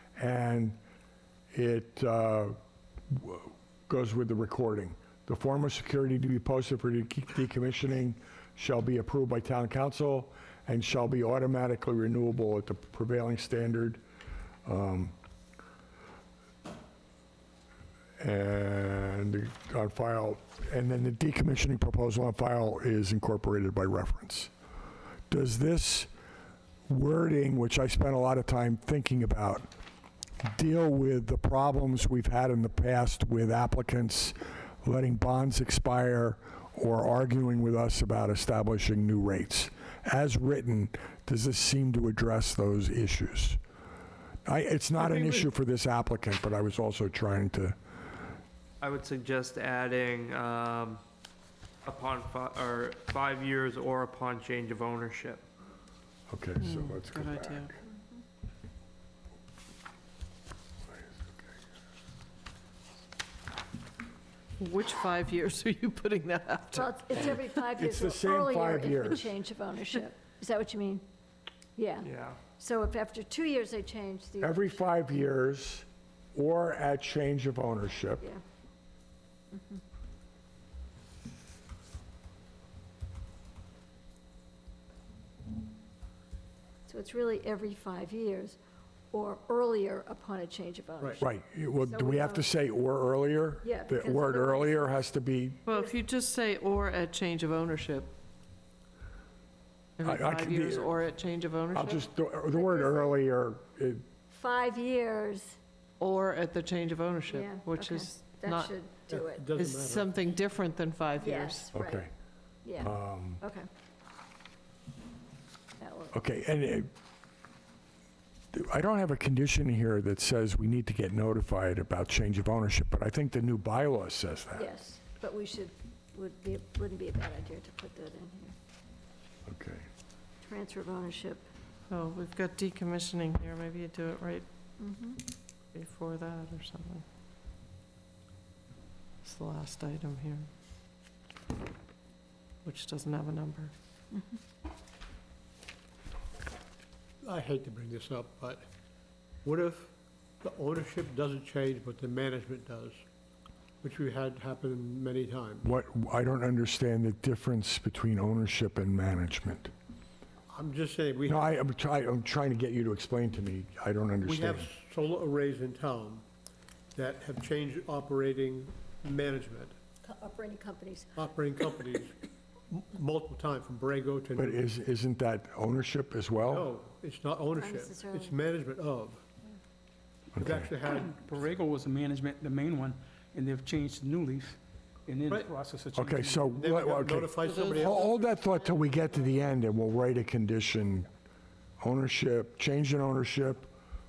And it uh, w- goes with the recording. The form of security to be posted for de- decommissioning shall be approved by town council and shall be automatically renewable at the prevailing standard. Um, And on file, and then the decommissioning proposal on file is incorporated by reference does this wording, which I spent a lot of time thinking about, deal with the problems we've had in the past with applicants letting bonds expire or arguing with us about establishing new rates? As written, does this seem to address those issues? I, it's not an issue for this applicant, but I was also trying to, I would suggest adding, um, upon fi- or five years or upon change of ownership. okay, so let's go Hmm, Good back. idea. Which five years are you putting that Well, after? it's- it's every five It's years the same or earlier five if the years. change of ownership. Is that what you mean? Yeah. Yeah. So if after two years they change the. Every five years or at change of ownership. Yeah. Mm-hmm. So it's really every five years or earlier upon a change of ownership. Right, well, do So we we have to don't- say "or" earlier? Yeah, The because word otherwise- earlier has to be, Well, if you just say, or at change of ownership. Every I- I five can be- years, or at change of I'll ownership? just, the the word earlier, it- Five years, Or at the change of ownership, Yeah, which okay. is that not, should do it. is something different than five years. Yes, right. okay, Yeah, um, okay. That will, okay, and it- I don't have a condition here that says we need to get notified about change of ownership, but I think the new bylaw says that. yes, but we should, would be, wouldn't be a bad idea to put that in here. Okay, Transfer of ownership. Oh, we've got decommissioning here, maybe you do it right before that or something. It's the last item here, which doesn't have a number. I hate to bring this up, but what if the ownership doesn't change, but the management does? Which we had happen many times. what, I don't understand the difference between ownership and management. I'm just saying, we, No, I, I'm trying, I'm trying to get you to explain to me, I don't we understand. have solar arrays in town that have changed operating management, Co- Operating companies. operating companies m- multiple times, from Brago But to, is, isn't that ownership as well? no, it's not ownership, necessarily. it's management of. We've Okay. actually had, Borrego was the management, the main one, and they've changed to New Leaf, and in the Right. process of changing. Okay, so, they would what- okay. notify somebody Hol- else. Hold that thought till we get to the end, and we'll write a condition, ownership, change in ownership,